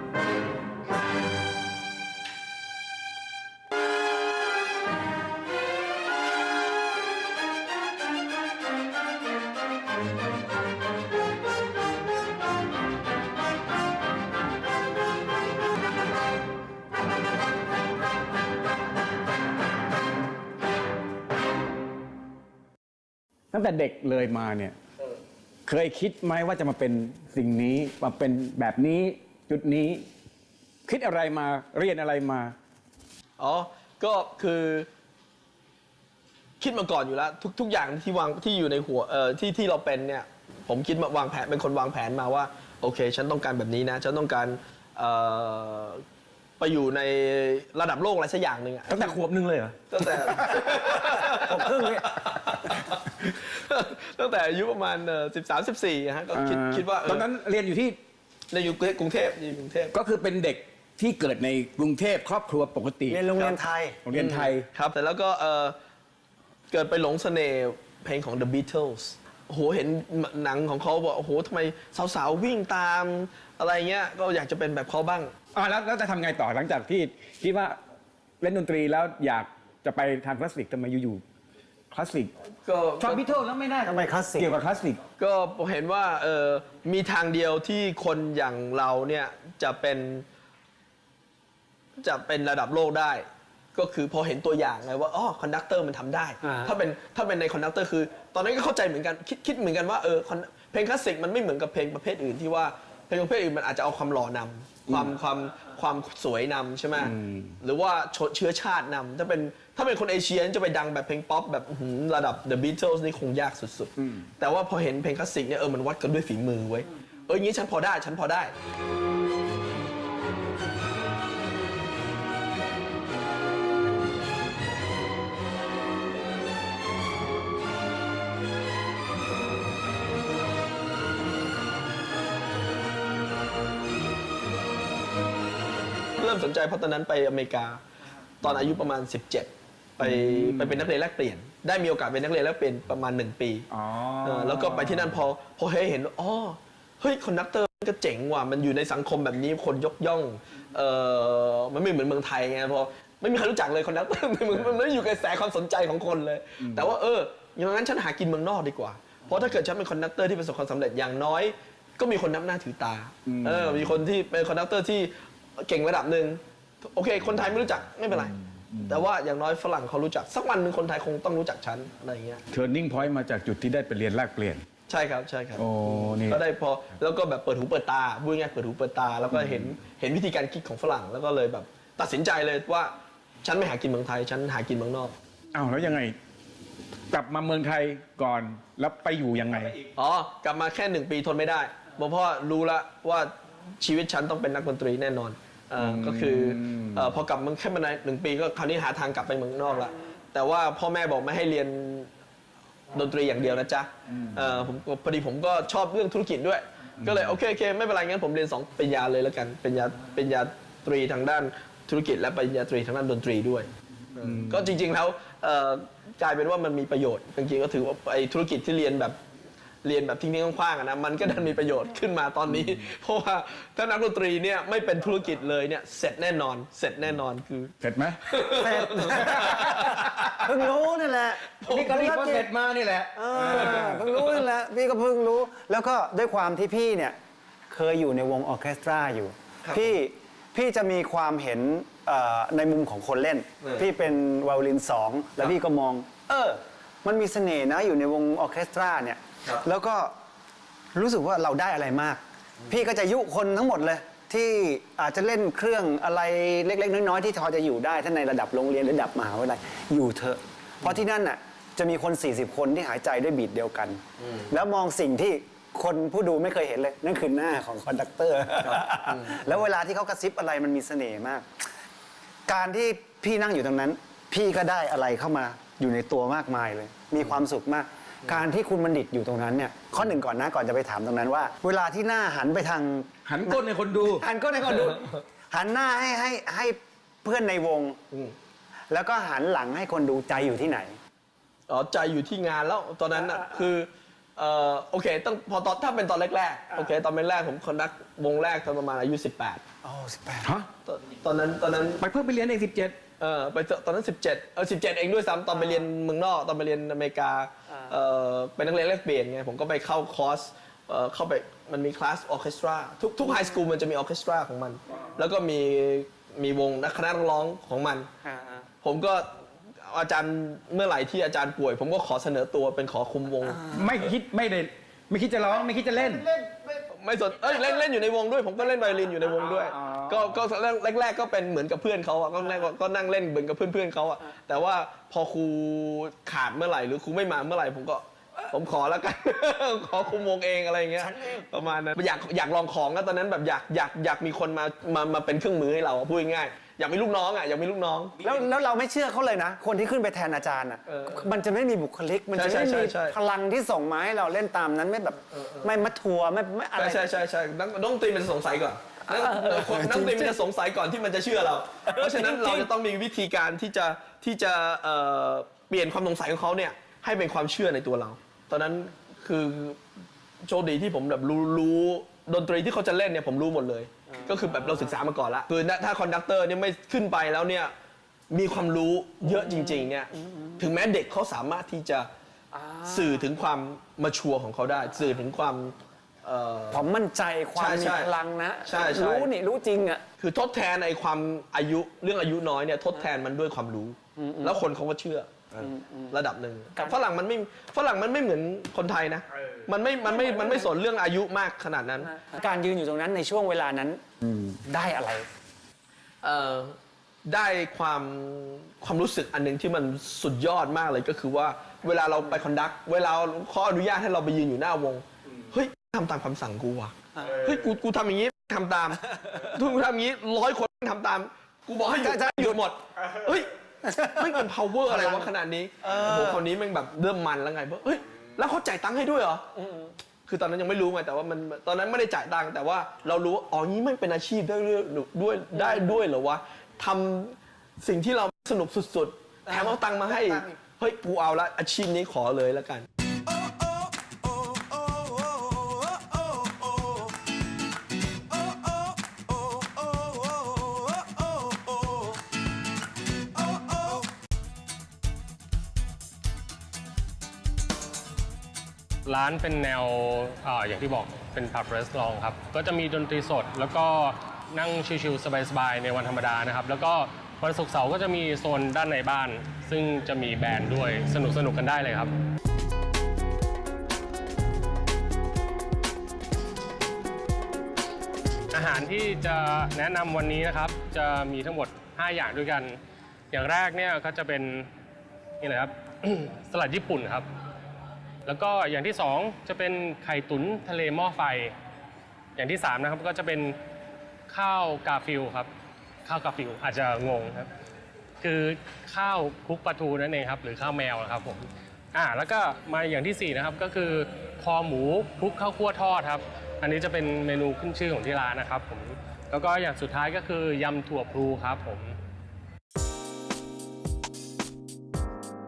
ตั้งแต่เด็กเลยมาเนี่ยเคยคิดไหมว่าจะมาเป็นสิ่งนี้มาเป็นแบบนี้จุดนี้ คิดอะไรมาเรียนอะไรมา อ๋อ ก็คือ คิดมาก่อนอยู่แล้ว ทุกทุกอย่างที่วางที่อยู่ในหัวเอ่อที่ที่เราเป็นเนี่ย ผมคิดมาวางแผนเป็นคนวางแผนมาว่า โอเค ฉันต้องการแบบนี้นะ ฉันต้องการเอ่อไปอยู่ในระดับโลกอะไรสักอย่างหนึ่งอะตั้งแต่ขวบหนึงเลยเหรอตั้งแต่ขวบครึ่งเนี่ย ตั้งแต่อายุประมาณสิบสามสิบสี่ฮะก็คิดคิดว่าเตอนนั้นเรียนอยู่ที่ในอยู่กรุงเทพอยู่กรุงเทพก็คือเป็นเด็กที่เกิดในกรุงเทพครอบครัวปกติเรียนโรงเรียนไทยโรงเรียนไทยครับ แต่แล้วก็เอ่อเกิดไปหลงเสน่ห์เพลงของ The Beatles โอ้โหเห็นหนังของเขาบอกโอ้โหทำไมสาวๆวิ่งตามอะไรเงี้ยก็อยากจะเป็นแบบเขาบ้างอ่าแล้วแล้วจะทำไงต่อหลังจากที่คิดว่าเล่นดนตรีแล้วอยากจะไปทางคลาสสิกทำไมอยู่ๆ คลาสสิกก็ชอบบิทเทิลแล้วไม่น่าทำไมคลาสสิกเกี่ยวกับคลาสสิก ก็เห็นว่าเออมีทางเดียวที่คนอย่างเราเนี่ยจะเป็น จะเป็นระดับโลกได้ ก็คือพอเห็นตัวอย่างไงว่าอ๋อคอนดักเตอร์มันทำได้ อ่า ถ้าเป็นถ้าเป็นในคอนดักเตอร์คือ ตอนนั้นก็เข้าใจเหมือนกันคิดคิดเหมือนกันว่าเออ con- เพลงคลาสสิกมันไม่เหมือนกับเพลงประเภทอื่นที่ว่าเพลงประเภทอื่นมันอาจจะเอาความหล่อนำความความความสวยนำใช่ไหมหรือว่าชนเชื้อชาตินำถ้าเป็น ถ้าเป็นคนเอเชียจะไปดังแบบเพลงป๊อปแบบอื้อหือระดับ The Beatles นี่คงยากสุดๆ แต่ว่าพอเห็นเพลงคลาสสิกเนี่ยเออมันวัดกันด้วยฝีมือไว้ยเอออย่างนี้ฉันพอได้ฉันพอได้ เริ่มสนใจเพราะตอนนั้นไปอเมริกา ตอนอายุประมาณ 17 ไปไปเป็นนักเรียนแลกเปลี่ยน ได้มีโอกาสเป็นนักเรียนแลกเปลี่ยนประมาณ 1 ปีอ๋อเออแล้วก็ไปที่นั่นพอพอเฮ้ยเห็นว่าอ๋อเฮ้ยคอนดักเตอร์มันก็เจ๋งว่ะมันอยู่ในสังคมแบบนี้คนยกย่องเออมันไม่เหมือนเมืองไทยไงพอไม่มีใครรู้จักเลยคอนดักเตอร์มันมันไม่อยู่ในกระแสความสนใจของคนเลย แต่ว่าเอออย่างนั้นฉันหากินเมืองนอกดีกว่า เพราะถ้าเกิดฉันเป็นคอนดักเตอร์ที่ประสบความสำเร็จอย่างน้อย ก็มีคนนับหน้าถือตาเออมีคนที่เป็นคอนดักเตอร์ที่เก่งระดับหนึ่งโอเค คนไทยไม่รู้จักไม่เป็นไร แต่ว่าอย่างน้อยฝรั่งเขารู้จัก สักวันหนึ่งคนไทยคงต้องรู้จักฉันอะไรอย่างเงี้ย turning point มาจากจุดที่ได้ไปเรียนแลกเปลี่ยน ใช่ครับใช่ครับโอ้นี่ ก็ได้พอแล้วก็แบบเปิดหูเปิดตาพูดง่ายๆเปิดหูเปิดตา แล้วก็เห็นเห็นวิธีการคิดของฝรั่งแล้วก็เลยแบบ ตัดสินใจเลยว่าฉันไม่หากินเมืองไทย ฉันหากินเมืองนอก อ้าวแล้วยังไง กลับมาเมืองไทยก่อนแล้วไปอยู่ยังไง อ๋อ กลับมาแค่หนึ่งปีทนไม่ได้บอกพ่อรู้ละว่าชีวิตฉันต้องเป็นนักดนตรีแน่นอน เออก็คือเอ่อพอกลับมาแค่มาในหนึ่งปีก็คราวนี้หาทางกลับไปเมืองนอกละแต่ว่าพ่อแม่บอกไม่ให้เรียนดนตรีอย่างเดียวนะจ๊ะเอ่อผมพอดีผมก็ชอบเรื่องธุรกิจด้วย ก็เลยโอเคโอเคไม่เป็นไรงั้นผมเรียนสองปริญญาเลยแล้วกันปริญญาปริญญาตรีทางด้านธุรกิจ และปริญญาตรีทางด้านดนตรีด้วย ก็จริงๆแล้วเอ่อกลายเป็นว่ามันมีประโยชน์จริงๆก็ถือว่าไอ้ธุรกิจที่เรียนแบบ เรียนแบบทิ้งๆคว้างๆอะนะมันก็ดันมีประโยชน์ขึ้นมาตอนนี้ เพราะว่าถ้านักดนตรีเนี่ยไม่เป็นธุรกิจเลยเนี่ยเสร็จแน่นอนเสร็จแน่นอนคือ เสร็จไหมเสร็จเพิ่งรู้นี่แหละนี่ก็รีบว่าเสร็จมานี่แหละเออเพิ่งรู้นี่แหละพี่ก็เพิ่งรู้ แล้วก็ด้วยความที่พี่เนี่ยเคยอยู่ในวงออร์เคสตราอยู่ พี่พี่จะมีความเห็นเอ่อในมุมของคนเล่น พี่เป็นไวโอลินสองแล้วพี่ก็มอง เออ มันมีเสน่ห์นะอยู่ในวงออร์เคสตราเนี่ย แล้วก็รู้สึกว่าเราได้อะไรมาก พี่ก็จะยุคนทั้งหมดเลย ที่อาจจะเล่นเครื่องอะไรเล็ก ๆ น้อยๆที่พอจะอยู่ได้ถ้าในระดับโรงเรียนระดับมหาวิทยาลัยอยู่เถอะ เพราะที่นั่นน่ะจะมีคน 40 คนที่หายใจด้วยบีดเดียวกัน แล้วมองสิ่งที่คนผู้ดูไม่เคยเห็นเลย นั่นคือหน้าของคอนดักเตอร์ แล้วเวลาที่เขากระซิบอะไรมันมีเสน่ห์มาก การที่พี่นั่งอยู่ตรงนั้น พี่ก็ได้อะไรเข้ามาอยู่ในตัวมากมายเลย มีความสุขมาก การที่คุณบัณฑิตอยู่ตรงนั้นเนี่ยข้อหนึ่งก่อนนะก่อนจะไปถามตรงนั้นว่า เวลาที่หน้าหันไปทางหันก้นให้คนดู หันก็ในก่อนดูหันหน้าให้ให้ให้เพื่อนในวงอืมแล้วก็หันหลังให้คนดูใจอยู่ที่ไหน อ๋อใจอยู่ที่งานแล้วตอนนั้นอะคือเอ่อโอเคต้องพอตอนถ้าเป็นตอนแรกๆโอเค ตอนแรกๆผมคอนดักวงแรกตอนประมาณอายุ 18โอ้สิบแปดฮะตอนตอนนั้นตอนนั้นไปเพิ่งไปเรียนเองสิบเจ็ดเออไปตอนนั้น 17เออ17 เองด้วยซ้ำตอนไปเรียนเมืองนอกตอนไปเรียนอเมริกา เออเป็นนักเรียนแลกเปลี่ยนไงผมก็ไปเข้าคอร์สเอ่อเข้าไปมันมีคลาสออเคสตราทุกทุกไฮสคูลมันจะมีออเคสตราของมัน แล้วก็มีมีวงนักคณะนักร้องของมันผมก็อาจารย์เมื่อไหร่ที่อาจารย์ป่วย ผมก็ขอเสนอตัวเป็นขอคุมวง ไม่คิดไม่ได้ไม่คิดจะร้องไม่คิดจะเล่น ไม่สนเอ้ยเล่นเล่นอยู่ในวงด้วย ผมก็เล่นไวโอลินอยู่ในวงด้วย อ๋อ ก็ก็แรกแรก ๆ ก็เป็นเหมือนกับเพื่อนเขาอะก็แรกก็นั่งเล่นเหมือนกับเพื่อนๆเขาอะแต่ว่าพอครูขาดเมื่อไหร่หรือครูไม่มาเมื่อไหร่ผมก็ผมขอแล้วกัน ขอคุมวงเองอะไรอย่างเงี้ย ประมาณนั้นอยากอยากลองของก็ตอนนั้นแบบอยากอยากอยากมีคนมามามาเป็นเครื่องมือให้เราอะพูดง่ายๆอยากมีลูกน้องอะอยากมีลูกน้อง แล้วแล้วเราไม่เชื่อเขาเลยนะ คนที่ขึ้นไปแทนอาจารย์อะเออมันจะไม่มีบุคลิก มันจะใช่ไม่ใช่มีใช่พลังที่ส่งมาให้เราเล่นตามนั้นไม่แบบไม่มัดทัวร์ไม่ไม่อะไรใช่ใช่ใช่ใช่นักนักดนตรีมันจะสงสัยก่อน นักนักดนตรีมันจะสงสัยก่อนที่มันจะเชื่อเรา เพราะฉะนั้นเราจะต้องมีวิธีการที่จะที่จะเปลี่ยนความสงสัยของเขาเนี่ยให้เป็นความเชื่อในตัวเรา ตอนนั้นคือโชคดีที่ผมแบบรู้รู้ดนตรีที่เขาจะเล่นเนี่ยผมรู้หมดเลย ก็คือแบบเราศึกษามาก่อนละคือถ้าคอนดักเตอร์เนี่ยไม่ขึ้นไปแล้วเนี่ยมีความรู้เยอะจริงๆเนี่ยถึงแม้เด็กเขาสามารถที่จะสื่อถึงความมาชัวของเขาได้ สื่อถึงความ เอ่อ ความมั่นใจความใช่มีใช่พลังนะใช่ใช่ รู้นี่รู้จริงอะ คือทดแทนไอ้ความอายุเรื่องอายุน้อยเนี่ยทดแทนมันด้วยความรู้ แล้วคนเขาก็เชื่ออระดับหนึ่งแต่ฝรั่งมันไม่ฝรั่งมันไม่เหมือนคนไทยนะ มันไม่มันไม่มันไม่สนเรื่องอายุมากขนาดนั้น การยืนอยู่ตรงนั้นในช่วงเวลานั้นได้อะไร เอ่อได้ความความรู้สึกอันหนึ่งที่มันสุดยอดมากเลยก็คือว่าเวลาเราไปคอนดัก เวลาเขาอนุญาตให้เราไปยืนอยู่หน้าวงเฮ้ย ทำตามคำสั่งกูว่ะเฮ้ยกูกูทำอย่างนี้ทำตามทุกกูทำอย่างนี้ร้อยคนทำตาม กูบอกให้หยุดจะจะหยุดหมดเฮ้ยไม่เป็น power อะไรวะขนาดนี้โอ้โหคนนี้แมันแบบเริ่มมันแล้วไงเฮ้ยแล้วเขาจ่ายตังค์ให้ด้วยเหรออคือตอนนั้นยังไม่รู้ไงแต่ว่ามันตอนนั้นไม่ได้จ่ายตังค์แต่ว่าเรารู้ว่าอ๋อนี้ไม่เป็นอาชีพได้ด้วยด้วยได้ด้วยเหรอวะทำสิ่งที่เราสนุกสุดๆแถมเอาตังค์มาให้อีกเฮ้ยกูเอาละอาชีพนี้ขอเลยแล้วกัน ร้านเป็นแนวออย่างที่บอกเป็นผับรีสอร์ทครับ ก็จะมีดนตรีสด แล้วก็นั่งชิลๆสบายๆในวันธรรมดานะครับ แล้วก็วันศุกร์เสาร์ก็จะมีโซนด้านในบ้าน ซึ่งจะมีแบรนด์ด้วยสนุกสนุกกันได้เลยครับ อาหารที่จะแนะนำวันนี้นะครับ จะมีทั้งหมด 5 อย่างด้วยกัน อย่างแรกเนี่ยก็จะเป็นนี่เลยครับ สลัดญี่ปุ่นครับ แล้วก็อย่างที่สองจะเป็นไข่ตุ๋นทะเลหม้อไฟ อย่างที่สามนะครับก็จะเป็นข้าวกาฟิลครับ ข้าวกาฟิลอาจจะงงครับ คือข้าวคลุกปลาทูนั่นเองครับ หรือข้าวแมวนะครับผมอ่าแล้วก็มาอย่างที่สี่นะครับก็คือคอหมูคลุกข้าวคั่วทอดครับ อันนี้จะเป็นเมนูขึ้นชื่อของที่ร้านนะครับผมแล้วก็อย่างสุดท้ายก็คือยำถั่วพลูครับผม